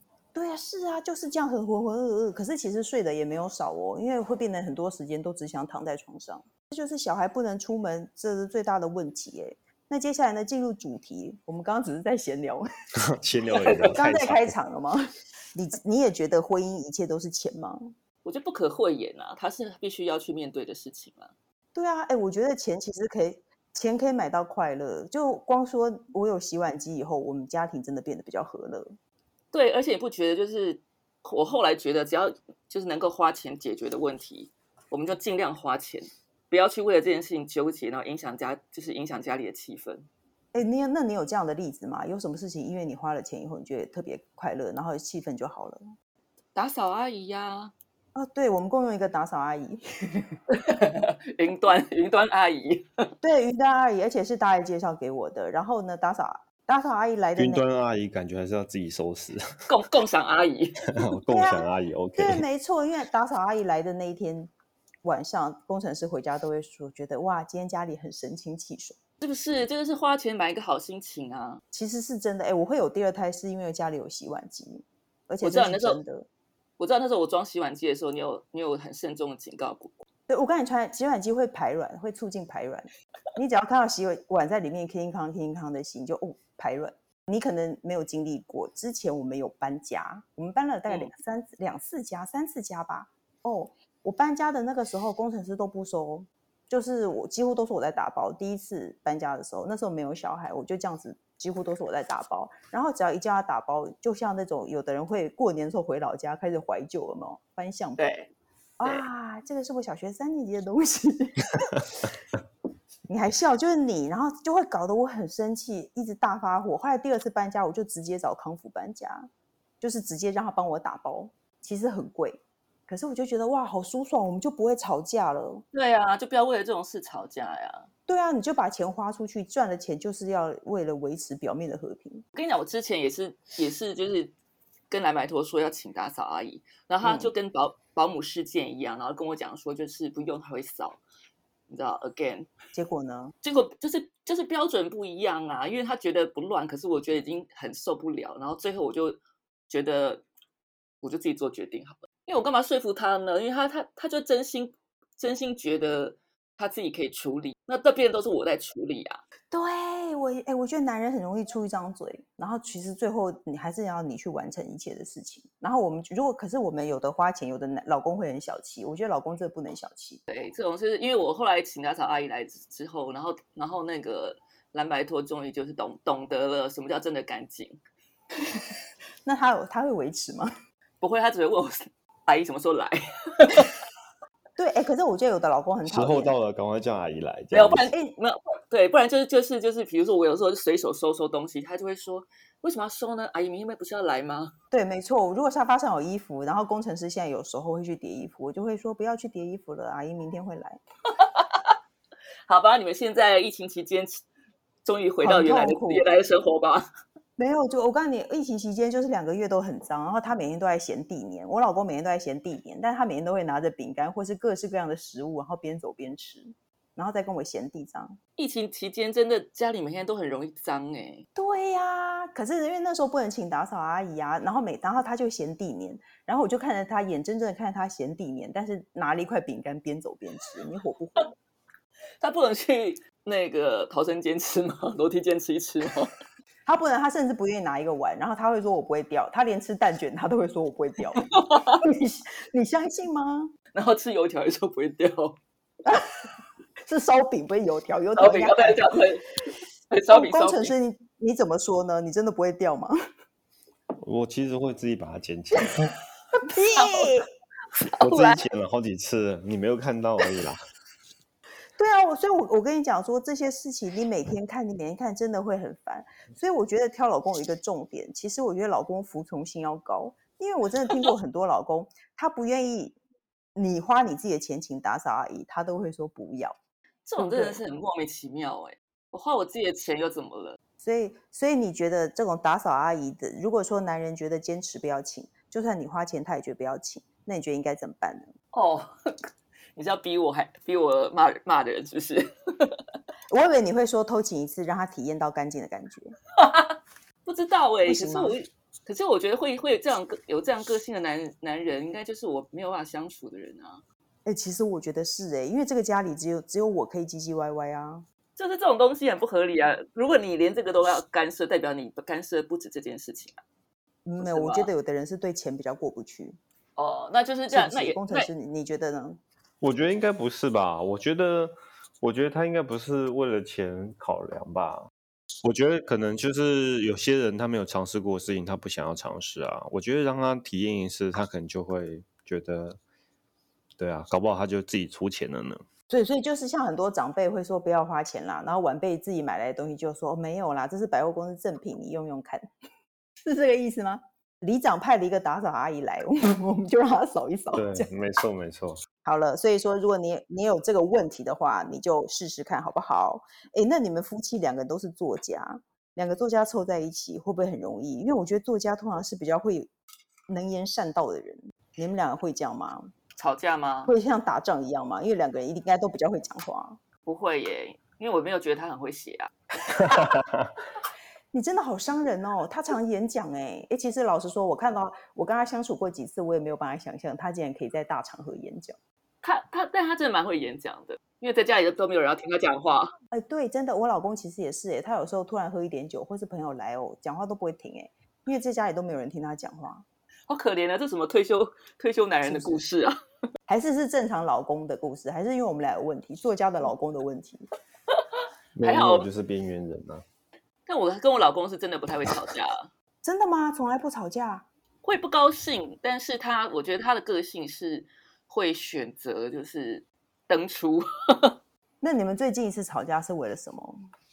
对啊，是啊，就是这样很浑浑噩噩。可是其实睡的也没有少哦，因为会变得很多时间都只想躺在床上。这就是小孩不能出门，这是最大的问题哎。那接下来呢，进入主题，我们刚刚只是在闲聊， 闲聊也聊刚太在长开，场了吗？你你也觉得婚姻一切都是钱吗？我觉得不可讳言啊，它是必须要去面对的事情啊。对啊，哎，我觉得钱其实可以，钱可以买到快乐。就光说我有洗碗机以后，我们家庭真的变得比较和乐。对，而且你不觉得就是我后来觉得，只要就是能够花钱解决的问题，我们就尽量花钱，不要去为了这件事情纠结，然后影响家，就是影响家里的气氛。哎，你有那你有这样的例子吗？有什么事情因为你花了钱以后，你觉得特别快乐，然后气氛就好了？打扫阿姨呀、啊，对，我们共用一个打扫阿姨， 云端云端阿姨，对，云端阿姨，而且是大爷介绍给我的。然后呢，打扫打扫阿姨来的云那，端阿姨感觉还是要自己收拾，共共享阿姨。 共享阿姨 OK。对，没错，因为打扫阿姨来的那一天晚上，工程师回家都会说，觉得哇，今天家里很神清气爽。是不是？这就是花钱买一个好心情啊！其实是真的，哎，我会有第二胎是因为家里有洗碗机，而且我知这道是你那时候真的。我知道那时候我装洗碗机的时候，你有你有很慎重的警告过，对我刚才穿洗碗机会排卵，会促进排卵。你只要看到洗碗在里面 king 康 king 康的洗，你就哦排卵。你可能没有经历过，之前我们有搬家，我们搬了大概两三、两次家、三次家吧。哦，我搬家的那个时候，工程师都不收，就是我几乎都是我在打包。第一次搬家的时候，那时候没有小孩，我就这样子，几乎都是我在打包。然后只要一叫他打包，就像那种有的人会过年的时候回老家开始怀旧，有没有翻相簿？对，对啊，这个是我小学三年级的东西， 你还笑，就是你，然后就会搞得我很生气，一直大发火。后来第二次搬家，我就直接找康复搬家，就是直接让他帮我打包，其实很贵，可是我就觉得哇，好舒爽，我们就不会吵架了。对啊，就不要为了这种事吵架呀！对啊，你就把钱花出去，赚的钱就是要为了维持表面的和平。我跟你讲，我之前也是也是就是跟蓝白托说要请打扫阿姨，然后他嗯就跟保、保姆事件一样，然后跟我讲说就是不用他会扫，你知道，again，结果呢，结果就是就是标准不一样啊，因为他觉得不乱，可是我觉得已经很受不了，然后最后我就觉得我就自己做决定好了，因为我干嘛说服他呢？因为他他他就真心真心觉得他自己可以处理，那这边都是我在处理啊，对我也，哎、我觉得男人很容易出一张嘴，然后其实最后你还是要你去完成一切的事情。然后我们如果可是我们有的花钱，有的男老公会很小气，我觉得老公这不能小气。对，这种是因为我后来请打扫阿姨来之之后，然后然后那个蓝白托终于就是懂懂得了什么叫真的干净，那他有他会维持吗？ 不会他只会问我阿姨什么时候来，对，哎、可是我觉得有的老公很时讨候厌。哎到了，赶快叫阿姨来。这没有，样不子然没有，对，不然就是就是就是，比如说我有时候就随手收收东西，他就会说为什么要收呢？阿姨明天不是要来吗？ 对，没错。如果沙发上有衣服，然后工程师现在有时候会去叠衣服，我就会说不要去叠衣服了，阿姨明天会来。好吧，你们现在疫情期间终于回到 很原来的痛苦原来的生活吧。没有，就我告诉你，疫情期间就是两个月都很脏，然后他每天都在嫌地黏，我老公每天都在嫌地黏，但他每天都会拿着饼干或是各式各样的食物，然后边走边吃，然后再跟我嫌地脏。疫情期间真的家里每天都很容易脏哎、对呀、可是因为那时候不能请打扫阿姨啊，然后每然后他就嫌地黏，然后我就看着他眼睁睁的看着他嫌地黏，但是拿了一块饼干边走边吃，你火不火？ 他不能去那个逃生间吃吗？ 楼梯间吃一吃吗？ 他不能，他甚至不愿意拿一个碗，然后他会说我不会掉，他连吃蛋卷他都会说我不会掉，你你相信吗？然后吃油条也说不会掉，是烧饼不是油条，油条烧饼应要不该要掉？对，对烧饼烧工程饼。师你你怎么说呢？你真的不会掉 吗？ 我其实会自己把它捡 起来，屁！我自己捡了好几次了，你没有看到而已啦。对啊，我所以我，我跟你讲说这些事情，你每天看，你每天看，真的会很烦。所以我觉得挑老公有一个重点，其实我觉得老公服从性要高，因为我真的听过很多老公，他不愿意你花你自己的钱请打扫阿姨，他都会说不要。这对种不真的对是很莫名其妙哎、我花我自己的钱又怎么了？所以，所以你觉得这种打扫阿姨的，如果说男人觉得坚持不要请，就算你花钱他也觉得不要请，那你觉得应该怎么办呢？哦， 你是要逼我还逼我骂人骂人是不是？ 我以为你会说偷请一次，让他体验到干净的感觉。不知道哎、不可行是吗我，可是我觉得会会有这样个有这样个性的男男人，应该就是我没有办法相处的人啊。哎、其实我觉得是哎、因为这个家里只有只有我可以唧唧歪歪啊。就是这种东西很不合理啊！如果你连这个都要干涉，代表你干涉不止这件事情啊。嗯不没有，是我觉吗得有的人是对钱比较过不去，哦，那就是这是样不，那是？也工程那师，你你觉得呢？我觉得应该不是吧？我觉得，我觉得他应该不是为了钱考量吧。我觉得可能就是有些人他没有尝试过的事情，他不想要尝试啊。我觉得让他体验一次，他可能就会觉得，对啊，搞不好他就自己出钱了呢。所以，所以就是像很多长辈会说不要花钱啦，然后晚辈自己买来的东西就说、哦没有啦，这是百货公司赠品，你用用看，是这个意思吗？里长派了一个打扫阿姨来，我们我们就让她扫一哦扫，这对样，没错，没错。好了。所以说，如果你你有这个问题的话，你就试试看好不好？诶，那你们夫妻两个都是作家，两个作家凑在一起会不会很容易？因为我觉得作家通常是比较会能言善道的人，你们两个会这样吗？吵架吗？会像打仗一样吗？因为两个人应该都比较会讲话。不会耶，因为我没有觉得他很会写啊。你真的好伤人哦！他常演讲哎、欸、其实老实说，我看到我跟他相处过几次，我也没有办法想象他竟然可以在大场合演讲。他他，但他真的蛮会演讲的，因为在家里都没有人要听他讲话。哎，对，真的，我老公其实也是哎、他有时候突然喝一点酒，或是朋友来哦，讲话都不会停哎、因为在家里都没有人听他讲话，好可怜啊！这什么退休退休男人的故事啊？ 还是是正常老公的故事，还是因为我们俩有问题，作家的老公的问题。没还好有，就是边缘人啊。但我跟我老公是真的不太会吵架，真的吗？从来不吵架？会不高兴，但是他我觉得他的个性是会选择就是登出。 那你们最近一次吵架是为了什么？